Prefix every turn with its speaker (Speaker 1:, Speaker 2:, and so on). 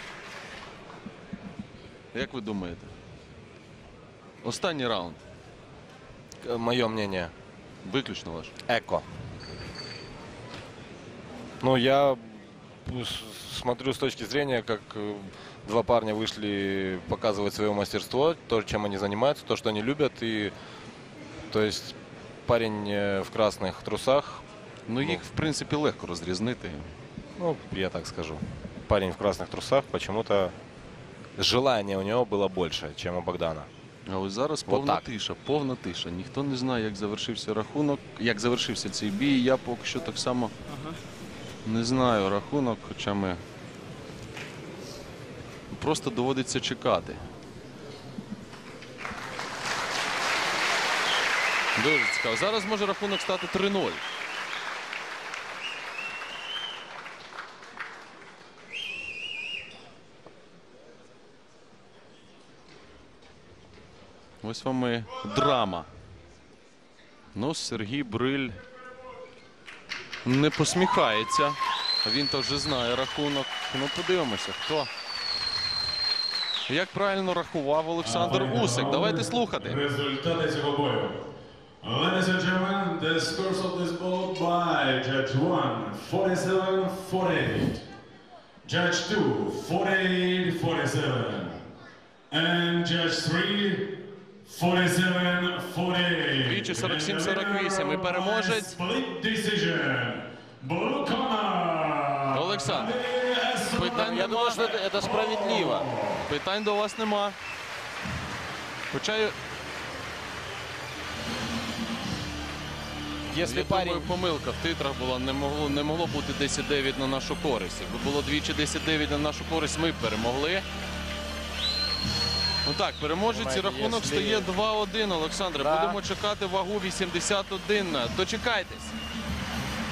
Speaker 1: Як ви думаєте? Останній раунд.
Speaker 2: Мое мнение.
Speaker 1: Виключно ваш.
Speaker 2: Эко. Ну, я смотрю с точки зрения, как э, два парня вышли показывать свое мастерство, то, чем они занимаются, то, что они любят. И, то есть, парень э, в красных трусах.
Speaker 1: Ну, ну в принципе легко розрізнити.
Speaker 2: Ну, я так скажу. Парень в красных трусах почему-то желание у него было больше, чем у Богдана.
Speaker 1: А ось зараз повна
Speaker 2: Отак.
Speaker 1: тиша, повна тиша. Ніхто не знає, як завершився рахунок, як завершився цей бій. Я поки що так само. Ага. Не знаю рахунок, хоча ми просто доводиться чекати. Дуже цікаво. Зараз може рахунок стати 3-0. Ось вам і драма. Ну, Сергій Бриль не посміхається. Він то вже знає рахунок. Ну, подивимося, хто Як правильно рахував Олександр Усик? Давайте слухати.
Speaker 3: Результати цього бою. Ladies and gentlemen, the scores of this bout by Judge 1, 47-48. Judge 2, 48-47. And Judge 3, 47-48.
Speaker 1: Двічі 47-48. І переможець? Олександр, питань
Speaker 2: Я думаю, это, это справедливо.
Speaker 1: Питань до вас нема. Хоча я
Speaker 2: Если парень...
Speaker 1: думаю, помилка в титрах була, не могло, не могло бути 10-9 на нашу користь. Якби було двічі 10-9 на нашу користь, ми б перемогли. Ну так, переможець і рахунок стає 2-1, Олександре.
Speaker 2: Да.
Speaker 1: Будемо чекати вагу 81. Дочекайтесь.